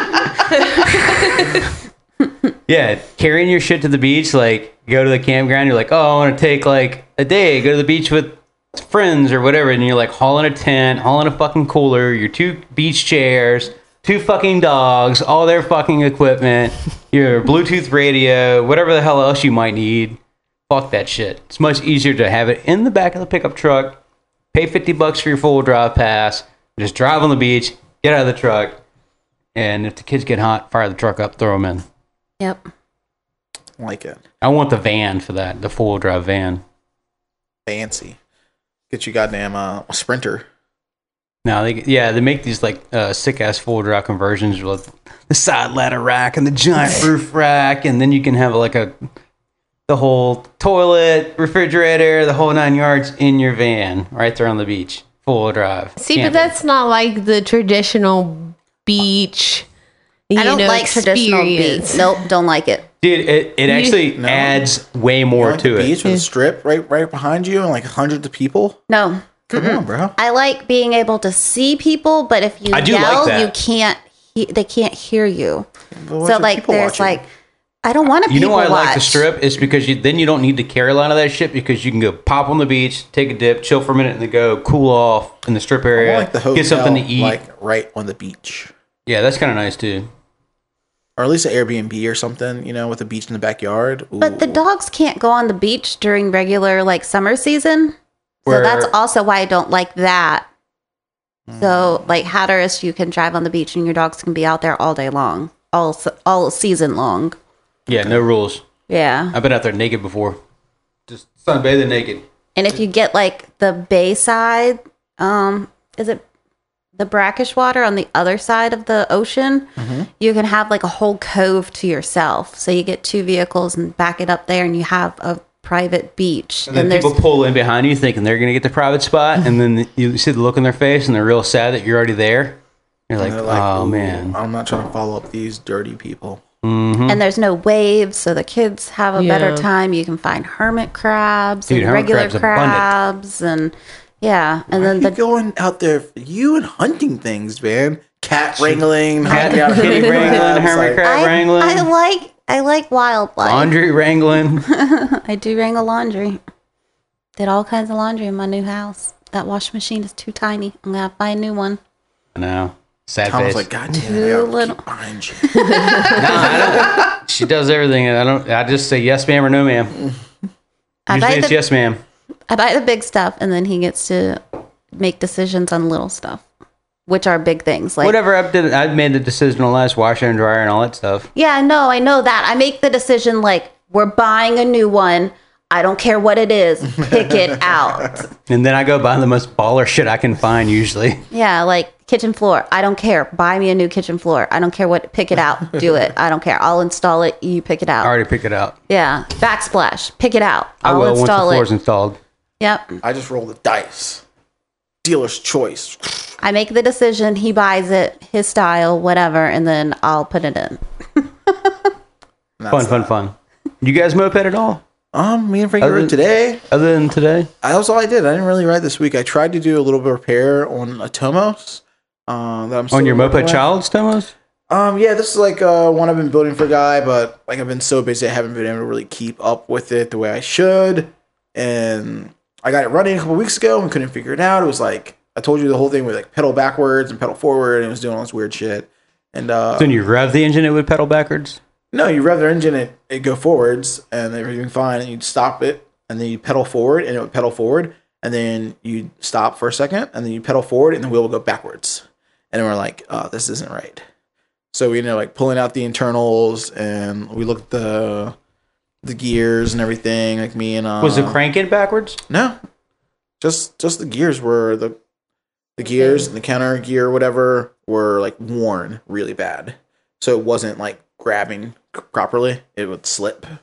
Yeah, carrying your shit to the beach. Like, go to the campground. You're like, oh, I want to take like a day. Go to the beach with friends or whatever. And you're like hauling a tent, hauling a fucking cooler, your two beach chairs, two fucking dogs, all their fucking equipment, your Bluetooth radio, whatever the hell else you might need. Fuck that shit. It's much easier to have it in the back of the pickup truck. Pay fifty bucks for your full drive pass. Just drive on the beach. Get out of the truck. And if the kids get hot, fire the truck up, throw them in. Yep. like it. I want the van for that, the four wheel drive van. Fancy. Get you goddamn uh, sprinter. Now they yeah they make these like uh, sick ass four wheel drive conversions with the side ladder rack and the giant roof rack, and then you can have like a the whole toilet, refrigerator, the whole nine yards in your van right there on the beach, four wheel drive. See, but Camping. that's not like the traditional beach. I don't like traditional experience. beach. Nope, don't like it. dude, it, it You- actually adds way more Like the to it. beach with a strip right right behind you and like hundreds of people. No, Come Mm-hmm. on, bro. I like being able to see people, but if you I do like yell, that. you can't. He- they can't hear you. what's So with like, people there's watching? like, I don't want to. You know people why I like the watch. strip is because you then you don't need to carry a lot of that shit because you can go pop on the beach, take a dip, chill for a minute, and then go cool off in the strip area, I like the hotel, get something to eat. like right on the beach, yeah, that's kind of nice too. or at least an Airbnb or something. You know, with a beach in the backyard. Ooh. But the dogs can't go on the beach during regular like summer season. Where- so that's also why I don't like that. Hmm. So like Hatteras, you can drive on the beach and your dogs can be out there all day long, all s- all season long. Yeah, no rules. Yeah. I've been out there naked before, just sunbathing naked. And if you get like the bay side, um, is it the brackish water on the other side of the ocean? Mm-hmm. You can have like a whole cove to yourself. So you get two vehicles and back it up there, and you have a private beach. And then people pull in behind you thinking they're gonna get the private spot, and then you see the look on their face and they're real sad that you're already there. You're like, And they're like, oh "Ooh, man. I'm not trying to follow up these dirty people. Mm-hmm. and there's no waves, so the kids have a Yeah. better time. You can find hermit crabs Dude, and hermit regular crab's crabs, abundant. and yeah, and then you the going out there, for you and hunting things, man. Cat wrangling, Cat- hunting out kitty hermit wrangling, crabs, hermit like- crab wrangling. I like I like wildlife. Laundry wrangling. I do wrangle laundry. Did all kinds of laundry in my new house. That washing machine is too tiny. I'm gonna have to buy a new one. No, sad Tom was face. like, God damn it, I Too gotta little. She does everything, and I don't. I just say yes, ma'am, or no, ma'am. I Usually buy it's the- yes, ma'am. I buy the big stuff, and then he gets to make decisions on little stuff, which are big things. Like Whatever. I've did. I've made the decision on last washer and dryer and all that stuff. Yeah, no, I know that. I make the decision like we're buying a new one. I don't care what it is. Pick it out. And then I go buy the most baller shit I can find. Usually, Yeah, like kitchen floor. I don't care. Buy me a new kitchen floor. I don't care what. Pick it out. Do it. I don't care. I'll install it. You pick it I out. already picked it out. Yeah, backsplash. Pick it out. I I'll will once the install floor's it. installed. Yep. I just roll the dice. Dealer's choice. I make the decision. He buys it, his style, whatever, and then I'll put it in. Fun, fun, fun. You guys moped at all? Um, me and Frankie rode today. Other than today, I- That was all I did. I didn't really ride this week. I tried to do a little bit of repair on a Tomos. Uh, that I'm still on your working moped, with. child's demos. Um, yeah, this is like uh, one I've been building for a guy, but like I've been so busy, I haven't been able to really keep up with it the way I should. And I got it running a couple weeks ago and couldn't figure it out. It was like I told you the whole thing with like pedal backwards and pedal forward, and it was doing all this weird shit. And uh, so when you rev the engine, it would pedal backwards. no, you rev the engine, it it go forwards, and everything fine, and you'd stop it, and then you pedal forward, and it would pedal forward, and then you stop for a second, and then you pedal forward, and the wheel will go backwards. And then we're like, oh, this isn't right. So we ended up like pulling out the internals, and we looked at the the gears and everything. Like me and uh, Was the crank in backwards? No, just just the gears were the the gears and the counter gear, whatever, were like worn really bad. So it wasn't like grabbing c- properly. It would slip